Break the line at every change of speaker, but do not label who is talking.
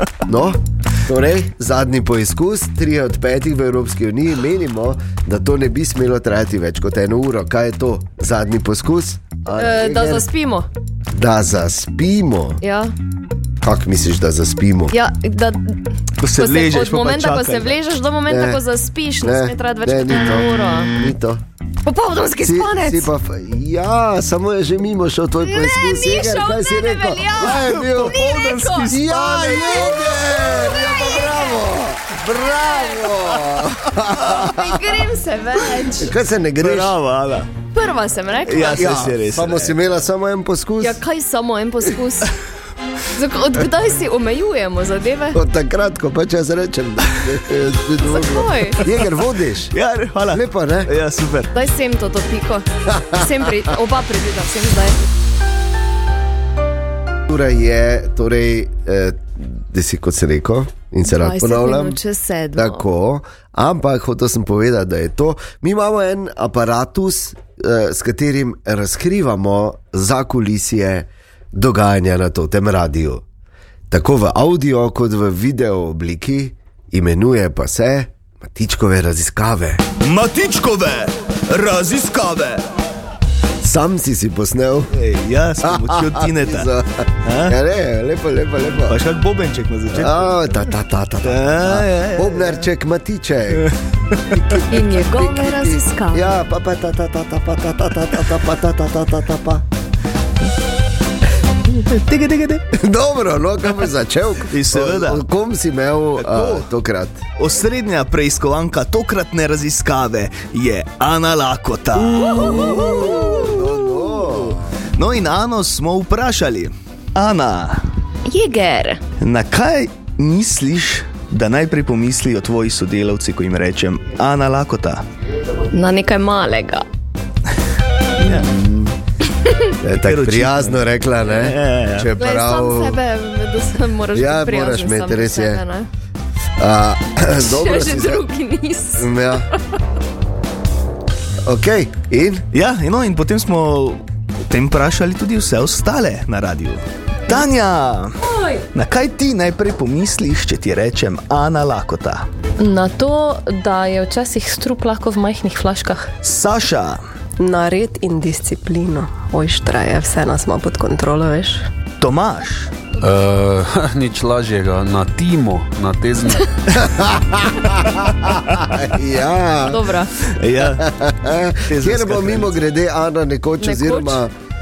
No, torej, zadnji poizkus, tri od petih v Evropski uniji menimo, da to ne bi smelo trajati več kot eno uro. Kaj je to? Zadnji poskus? Ali je
E, Eh, Da
ger-
zaspimo.
da zaspimo.
Ja.
Kako misliš, da zaspimo?
Ja, da,
Ko se
ko se-
ležeš,
od
pa pa
momenta, ko se
čakaj.
vležeš, do momenta,
Ne.
ko zaspiš, ne sme trajati več
ne,
kot
ni
eno uro.
to. Ni to.
Popoldanski
Si, si
spanec.
pa, f- ja, samo je že mimo šel tvoj
Ne,
poizkus.
ni
Igor,
šel,
kaj si
ne, ne
rekel?
velja.
Kaj je bil?
Ni rekel.
Ja,
Ne.
Jeger! Ja, pa bravo! Bravo!
Ne grem se več.
Kaj se ne greš?
Bravo, Ala.
Prva sem rekla.
Ja, se si res.
Samo
ne.
si imela samo en poskus.
Ja, kaj samo en poskus? Zak- Od kdaj si omejujemo zadeve?
Od takrat, ko pač jaz rečem, da je spet drugo.
Zakaj?
Jeger, vodiš.
Ja, hvala.
Lepo, ne?
Ja, super.
Daj sem to, to piko. Sem pri, oba pridita, sem zdaj.
Ura je, torej, eh, deset kot se reko in se rad
20
ponavljam.
minut čez sedmo.
Tako, ampak hotel sem povedati, da je to. Mi imamo en aparatus, eh, s katerim razkrivamo zakulisje dogajanja na to tem radiju. Tako v audio, kot v video obliki, imenuje pa se Matičkove raziskave.
Matičkove raziskave.
Sam si si posnel.
Ej, ja, s pomočjo Tineta.
Za- Ja, ne, lepo, lepo, lepo.
Pa še kak bobenček na začetku.
A, ta, ta, ta, ta. ta.
Ja, ja, ja.
Bobnarček, matiček.
In njegove raziskave.
Ja, pa pa ta, ta, ta, ta, pa ta, ta, ta, ta, ta, pa ta, ta, ta, ta, ta, pa.
Tega, tega, tega.
Dobro, no, kam bi začel?
In seveda. E,
O, o kom si imel
Tako.
a, tokrat? E,
Osrednja preiskovanka tokratne raziskave je Ana Lakota. No, in Ano smo vprašali, Ana,
Jeger.
na kaj misliš, da najprej pomislijo tvoji sodelavci, ko jim rečem Ana Lakota?
Na nekaj malega.
Je
Ker
tako
očitno-
prijazno rekla, ne?
Ja, ja, ja.
Glej,
Čeprav.
sam sebe, da se moraš
Ja,
biti prijazen
moraš imeti,
sam do
res je.
sebe, ne?
A, dobro,
Če
si
že
se-
drugi nisi.
Ja. Ok, in?
Ja, no, in potem smo potem vprašali tudi vse ostale na radiju. Tanja, na kaj ti najprej pomisliš, če ti rečem Ana Lakota?
Na to, da je včasih strup lahko v majhnih flaškah.
Saša,
Na red in disciplino. Ojštraje, vse nas ima pod kontrolo, veš.
Tomaš.
Uh, nič lažjega, na timu, na tezni.
Ja. Eh,
Dobro.
Ja,
Kjer bo mimo grede Ana nekoč, nekoč? oziroma